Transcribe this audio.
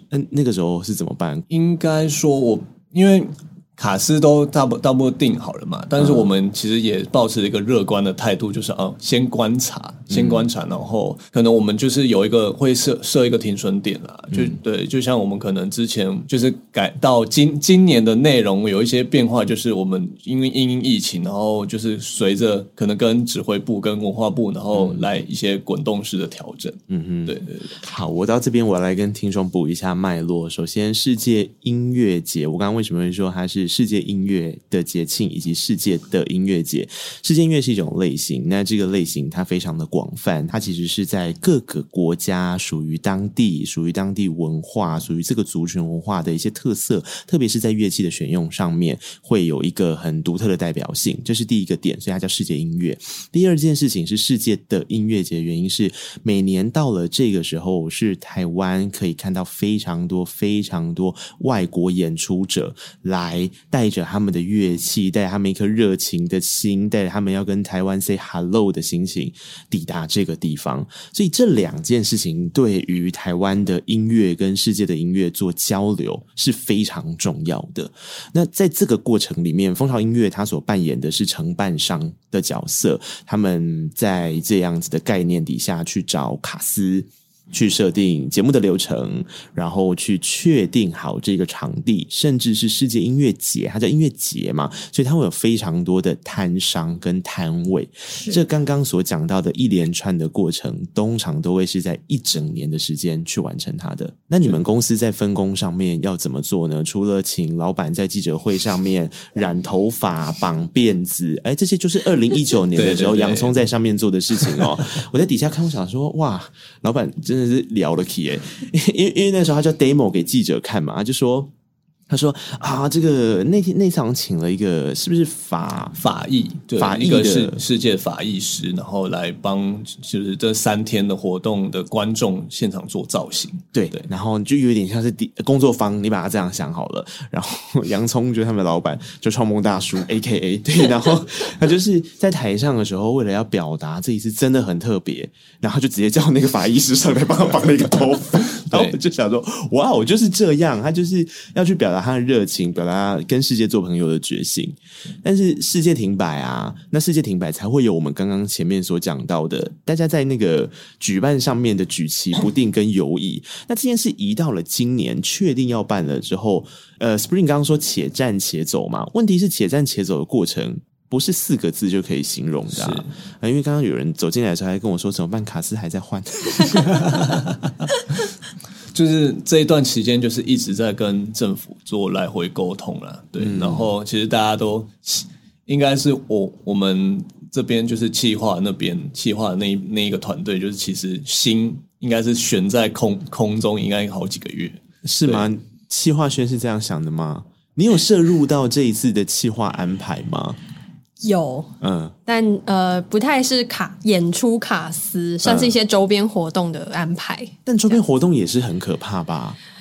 那那个时候是怎么办？应该说我因为。卡斯都大部大部分定好了嘛，但是我们其实也保持一个乐观的态度，就是啊，先观察，先观察，然后可能我们就是有一个会设设一个停损点啦，就对，就像我们可能之前就是改到今今年的内容有一些变化，就是我们因为因应疫情，然后就是随着可能跟指挥部跟文化部，然后来一些滚动式的调整。嗯嗯，对对对。好，我到这边我来跟听众补一下脉络。首先，世界音乐节，我刚刚为什么会说它是？世界音乐的节庆以及世界的音乐节，世界音乐是一种类型。那这个类型它非常的广泛，它其实是在各个国家属于当地、属于当地文化、属于这个族群文化的一些特色，特别是在乐器的选用上面，会有一个很独特的代表性。这是第一个点，所以它叫世界音乐。第二件事情是世界的音乐节，原因是每年到了这个时候，是台湾可以看到非常多、非常多外国演出者来。带着他们的乐器，带着他们一颗热情的心，带着他们要跟台湾 say hello 的心情，抵达这个地方。所以这两件事情对于台湾的音乐跟世界的音乐做交流是非常重要的。那在这个过程里面，风潮音乐它所扮演的是承办商的角色，他们在这样子的概念底下去找卡斯。去设定节目的流程，然后去确定好这个场地，甚至是世界音乐节，它叫音乐节嘛，所以它会有非常多的摊商跟摊位。这刚刚所讲到的一连串的过程，通常都会是在一整年的时间去完成它的。那你们公司在分工上面要怎么做呢？除了请老板在记者会上面染头发、绑辫子，哎，这些就是 二零一九年的时候洋葱在上面做的事情哦。我在底下看，我想说，哇，老板真真的是聊了起诶，因为因为那时候他叫 demo 给记者看嘛，他就说他说啊，这个那天那场请了一个是不是法法医？对，法医一个世世界法医师，然后来帮就是这三天的活动的观众现场做造型。对对，然后就有点像是工作坊，你把它这样想好了。然后洋葱就是他们的老板，就创梦大叔 A K A 对，然后他就是在台上的时候，为了要表达这一次真的很特别，然后就直接叫那个法医师上来帮他绑了一个头发。然后我就想说，哇，我就是这样，他就是要去表达。他的热情，表达跟世界做朋友的决心，但是世界停摆啊，那世界停摆才会有我们刚刚前面所讲到的，大家在那个举办上面的举棋不定跟犹疑。那这件事移到了今年，确定要办了之后，呃，Spring 刚刚说且战且走嘛，问题是且战且走的过程不是四个字就可以形容的啊，啊因为刚刚有人走进来的时候还跟我说怎么办，卡斯还在换。就是这一段期间，就是一直在跟政府做来回沟通了，对。嗯、然后其实大家都应该是我我们这边就是企划那边企划那那一个团队，就是其实心应该是悬在空空中，应该好几个月，是吗？企划轩是这样想的吗？你有涉入到这一次的企划安排吗？有，嗯，但呃，不太是卡演出卡司，算是一些周边活动的安排。嗯、但周边活动也是很可怕吧？